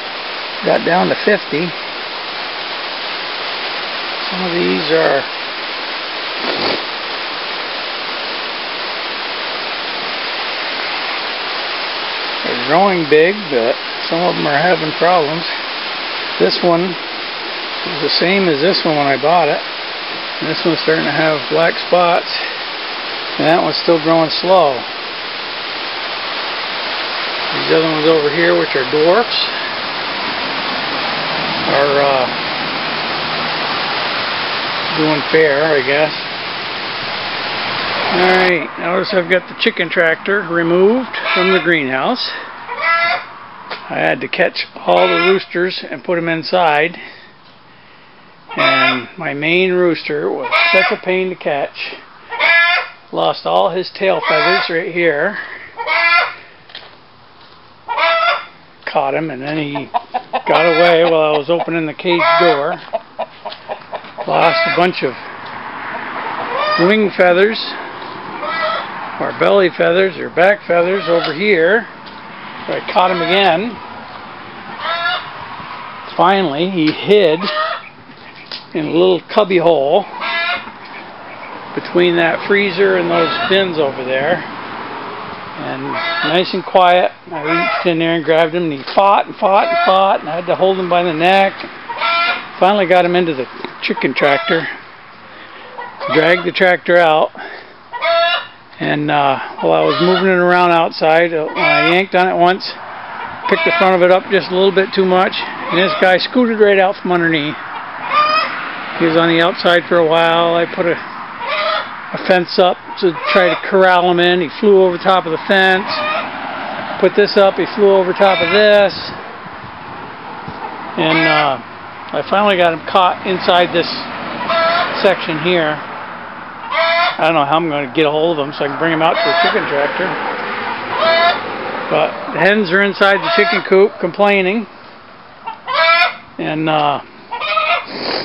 got down to 50. Some of these are they're growing big, but some of them are having problems. This one is the same as this one when I bought it. And this one's starting to have black spots, and that one's still growing slow. These other ones over here, which are dwarfs, are uh, doing fair, I guess. Alright, notice I've got the chicken tractor removed from the greenhouse. I had to catch all the roosters and put them inside. And my main rooster was such a pain to catch lost all his tail feathers right here. Caught him and then he got away while I was opening the cage door. Lost a bunch of wing feathers or belly feathers or back feathers over here. I caught him again. Finally, he hid in a little cubby hole between that freezer and those bins over there. And nice and quiet, I reached in there and grabbed him, and he fought and fought and fought, and I had to hold him by the neck. Finally got him into the chicken tractor, dragged the tractor out, and uh, while I was moving it around outside, uh, I yanked on it once, picked the front of it up just a little bit too much, and this guy scooted right out from underneath. He was on the outside for a while. I put a, a fence up to try to corral him in. He flew over top of the fence. Put this up. He flew over top of this. And uh, I finally got him caught inside this section here. I don't know how I'm going to get a hold of him so I can bring him out to the chicken tractor. But the hens are inside the chicken coop complaining. And uh,